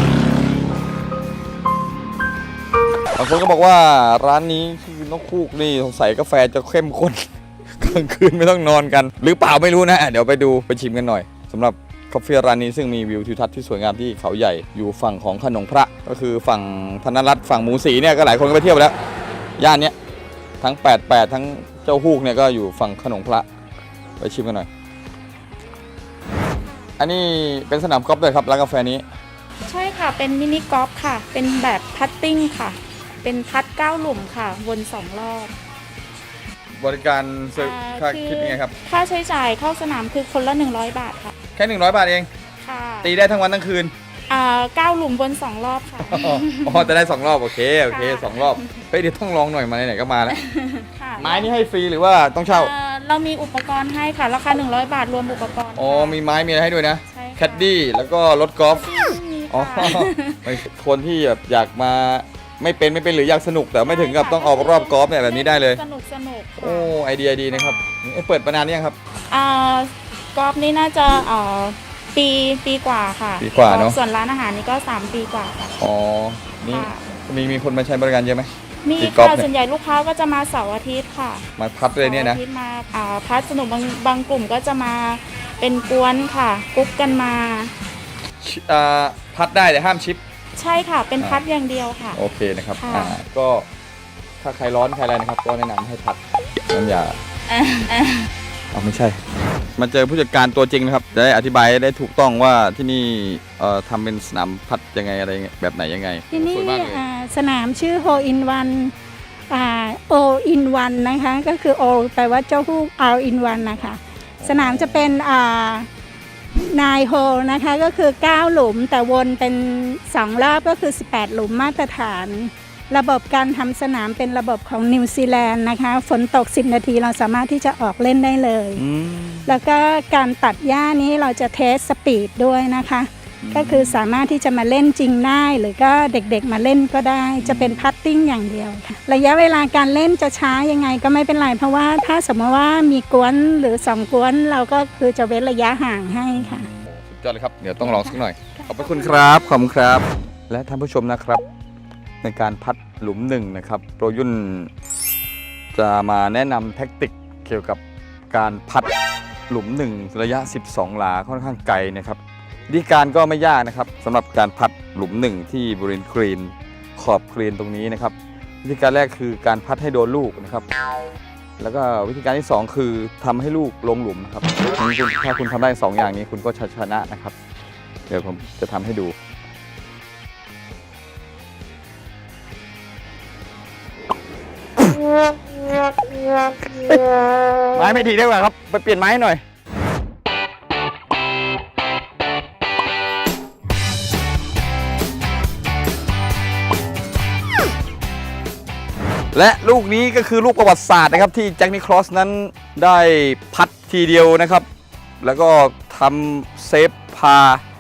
บางคนก็บอกว่าร้านนี้คือนกคูกนี่สงสัยกาแฟจะเข้มข้น กลางคืนไม่ต้องนอนกัน หรือเปล่าไม่รู้นะ เดี๋ยวไปดูไปชิมกันหน่อยสำหรับกาแฟร้านนี้ซึ่งมีวิวทิวทัศน์ที่สวยงามที่เขาใหญ่อยู่ฝั่งของขนงพระ ก็คือฝั่งธนรัตน์ฝั่งหมูสีเนี่ยก็หลายคนก็ไปเที่ยวไปแล้วย่านเนี้ยทั้ง 88 ทั้งเจ้าฮูกเนี่ยก็อยู่ฝั่งขนงพระไปชิมกันหน่อย อันนี้เป็นสนามกอล์ฟด้วยครับร้านกาแฟนี้ ใช่ค่ะเป็นมินิกอล์ฟค่ะ เป็นแบบพัตติ้งค่ะ เป็นพัดเก้าหลุมค่ะ วนสองรอบ บริการเซอร์อ่าค่าคือคิดยังไงครับ ค่าใช้จ่ายเข้าสนามคือคนละ 100 บาทค่ะ แค่ 100 บาทเอง ค่ะ ตีได้ทั้งวันทั้งคืนอ่าเก้าหลุมวนสองรอบค่ะ อ๋อจะได้สองรอบโอเคโอเคค่ะ สองรอบเฮ้ยเดี๋ยวต้องลองหน่อยมาไหนๆก็มาแล้ว ค่ะไม้นี่ให้ฟรีหรือว่าต้องเช่า อ่าเรามีอุปกรณ์ให้ค่ะ ราคา 100 บาทรวมอุปกรณ์อ๋อ ค่ะ มีไม้มีอะไรให้ด้วยนะ ใช่ะแคดดี้ แล้วก็รถกอล์ฟมีอ๋อค่ะไม่คนที่แบบอยากมา ไม่เป็นไม่เป็นหรืออยากสนุกแต่ไม่ถึงกับต้องออกรอบกอล์ฟเนี่ยแบบนี้ได้เลย สนุกสนุกค่ะโอ้ไอเดียดีนะครับเอ้ยเปิดมานานหรือยังครับ อ่ากอล์ฟนี่น่าจะอ่าปีปีกว่าค่ะปีกว่าเนอะ ส่วนร้านอาหารนี่ก็ 3 ปีกว่าค่ะ อ๋อนี่ค่ะ มีมีคนมาใช้บริการเยอะไหม มีตีกอล์ฟค่ะเนี่ย ส่วนใหญ่ลูกค้าก็จะมาเสาร์อาทิตย์ค่ะมาพัดเลยเนี่ยนะสาร์อาทิตย์มาอ่าพัดสนุกบางบางกลุ่มก็จะมาเป็นกวนค่ะกรุ๊ปกันมาชิอ่าพัดได้แต่ห้ามชิป ใช่ค่ะ เป็นพัดอย่างเดียวค่ะ โอเคนะครับค่ะ อ่าก็ถ้าใครร้อนใครอะไรนะครับ ก็แนะนำให้พัดน้ำยาเอาไม่ใช่ มาเจอผู้จัดการตัวจริงนะครับจะได้อธิบายได้ถูกต้องว่าที่นี่เอ่อทำเป็นสนามพัดยังไงอะไรเงี้ยแบบไหนยังไงที่นี่สวยมากเลย อ่าสนามชื่อ Hole in One อ่า All in One นะคะ ก็คือ All แปลว่าเจ้าฮูก All in One นะคะ สนามจะเป็นอ่า นายโฮนะคะก็คือ 9 หลุมแต่วนเป็น 2 รอบก็คือ 18 หลุมมาตรฐาน ระบบการทำสนามเป็นระบบของนิวซีแลนด์นะคะ ฝนตก 10 นาทีเราสามารถที่จะออกเล่นได้เลยอืมแล้วก็การตัดหญ้านี้เราจะเทสสปีดด้วยนะคะ ก็คือสามารถที่จะมาเล่นจริงได้ หรือก็เด็กๆมาเล่นก็ได้ จะเป็นพัตติ้งอย่างเดียวค่ะระยะเวลาการเล่นจะช้ายังไงก็ไม่เป็นไร เพราะว่าถ้าสมมติว่ามีกวนหรือสองกวนเราก็คือจะเว้นระยะห่างให้ค่ะโอ้สุดยอดเลยครับ เดี๋ยวต้องลองสักหน่อย ขอบพระคุณครับขอบคุณครับ และท่านผู้ชมนะครับ ในการพัดหลุมหนึ่งนะครับโปรยุ่นจะมาแนะนำแท็กติกเกี่ยวกับการพัดหลุมหนึ่งระยะ 12 หลาค่อนข้างไกลนะครับ วิธีการก็ไม่ยากนะครับสำหรับการพัดหลุมหนึ่งที่บริเวณกรีนขอบกรีนตรงนี้นะครับวิธีการแรกคือการพัดให้โดนลูกนะครับ แล้วก็วิธีการที่ 2 คือทำให้ลูกลงหลุมนะครับอันนี้คุณถ้าคุณทำได้ 2 อย่างนี้คุณก็ชนะนะครับ เดี๋ยวผมจะทำให้ดูไม้ไม่ดีได้กว่าครับ ไปเปลี่ยนไม้ให้หน่อย และลูกนี้ก็คือลูกประวัติศาสตร์นะครับที่แจ็คนิคลอสนั้นได้พัดทีเดียวนะครับ แล้วก็ทำเซฟพา